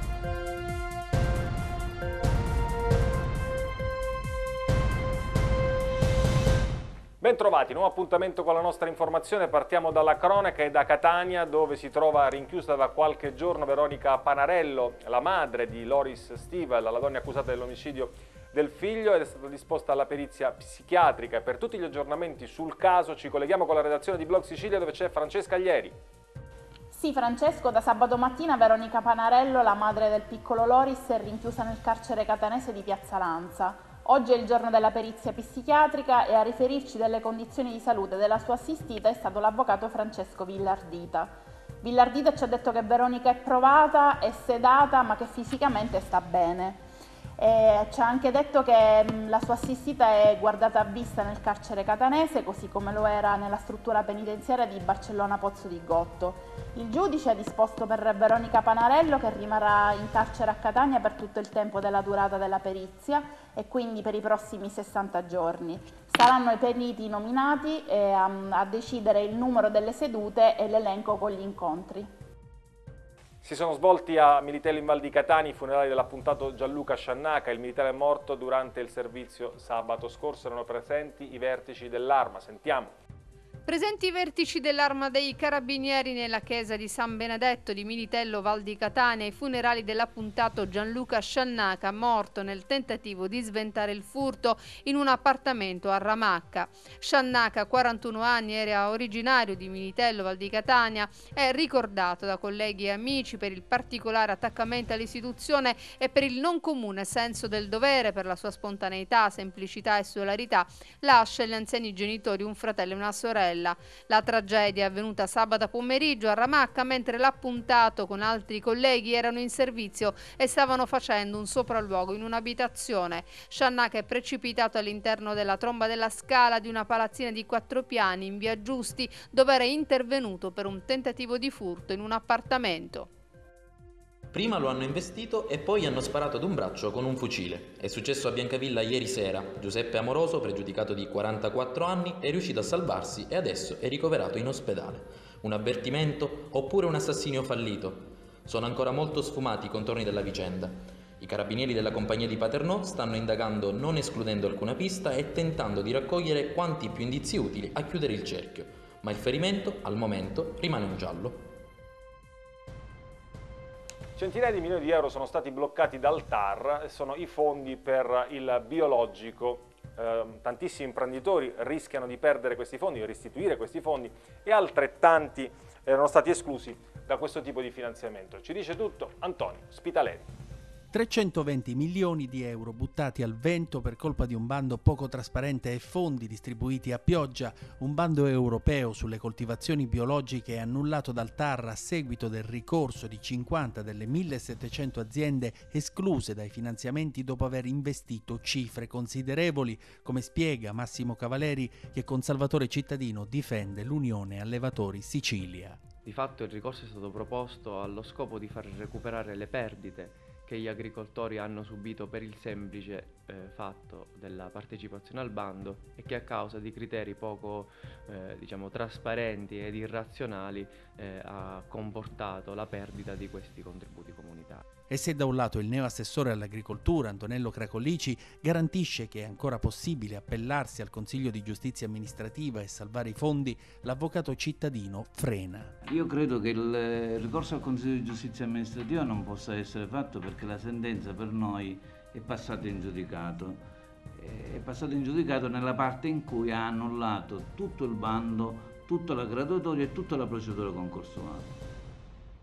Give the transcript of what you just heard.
Bentrovati, nuovo appuntamento con la nostra informazione, partiamo dalla cronaca e da Catania dove si trova rinchiusa da qualche giorno Veronica Panarello, la madre di Loris Stival, la donna accusata dell'omicidio del figlio ed è stata disposta alla perizia psichiatrica. Per tutti gli aggiornamenti sul caso ci colleghiamo con la redazione di Blog Sicilia dove c'è Francesca Aglieri. Sì, Francesco, da sabato mattina Veronica Panarello, la madre del piccolo Loris, è rinchiusa nel carcere catanese di Piazza Lanza. Oggi è il giorno della perizia psichiatrica e a riferirci delle condizioni di salute della sua assistita è stato l'avvocato Francesco Villardita. Villardita ci ha detto che Veronica è provata, è sedata, ma che fisicamente sta bene. E ci ha anche detto che la sua assistita è guardata a vista nel carcere catanese, così come lo era nella struttura penitenziaria di Barcellona Pozzo di Gotto. Il giudice ha disposto per Veronica Panarello che rimarrà in carcere a Catania per tutto il tempo della durata della perizia e quindi per i prossimi 60 giorni. Saranno i periti nominati a, a decidere il numero delle sedute e l'elenco con gli incontri. Si sono svolti a Militello in Val di Catania i funerali dell'appuntato Gianluca Sciannaca, il militare morto durante il servizio sabato scorso. Erano presenti i vertici dell'arma. Sentiamo. Presenti i vertici dell'Arma dei Carabinieri nella chiesa di San Benedetto di Militello Val di Catania ai funerali dell'appuntato Gianluca Sciannaca, morto nel tentativo di sventare il furto in un appartamento a Ramacca. Sciannaca, 41 anni, era originario di Militello Val di Catania, è ricordato da colleghi e amici per il particolare attaccamento all'istituzione e per il non comune senso del dovere, per la sua spontaneità, semplicità e solarità. Lascia agli anziani genitori un fratello e una sorella sorella. La tragedia è avvenuta sabato pomeriggio a Ramacca mentre l'appuntato con altri colleghi erano in servizio e stavano facendo un sopralluogo in un'abitazione. Sciannaka è precipitato all'interno della tromba della scala di una palazzina di quattro piani in via Giusti dove era intervenuto per un tentativo di furto in un appartamento. Prima lo hanno investito e poi hanno sparato ad un braccio con un fucile. È successo a Biancavilla ieri sera. Giuseppe Amoroso, pregiudicato di 44 anni, è riuscito a salvarsi e adesso è ricoverato in ospedale. Un avvertimento oppure un assassinio fallito? Sono ancora molto sfumati i contorni della vicenda. I carabinieri della compagnia di Paternò stanno indagando non escludendo alcuna pista e tentando di raccogliere quanti più indizi utili a chiudere il cerchio, ma il ferimento, al momento, rimane un giallo. Centinaia di milioni di euro sono stati bloccati dal TAR, sono i fondi per il biologico. Eh, tantissimi imprenditori rischiano di perdere questi fondi, di restituire questi fondi e altrettanti erano stati esclusi da questo tipo di finanziamento. Ci dice tutto Antonio Spitaleri. 320 milioni di euro buttati al vento per colpa di un bando poco trasparente e fondi distribuiti a pioggia, un bando europeo sulle coltivazioni biologiche annullato dal TAR a seguito del ricorso di 50 delle 1700 aziende escluse dai finanziamenti dopo aver investito cifre considerevoli, come spiega Massimo Cavaleri che con Salvatore Cittadino difende l'Unione Allevatori Sicilia. Di fatto il ricorso è stato proposto allo scopo di far recuperare le perdite che gli agricoltori hanno subito per il semplice eh, fatto della partecipazione al bando e che a causa di criteri poco eh, diciamo, trasparenti ed irrazionali eh, ha comportato la perdita di questi contributi comunitari. E se da un lato il neoassessore all'agricoltura Antonello Cracolici garantisce che è ancora possibile appellarsi al Consiglio di giustizia amministrativa e salvare i fondi, l'avvocato cittadino frena. Io credo che il ricorso al Consiglio di giustizia amministrativa non possa essere fatto perché la sentenza per noi è passata in giudicato. È passata in giudicato nella parte in cui ha annullato tutto il bando, tutta la graduatoria e tutta la procedura concorsuale.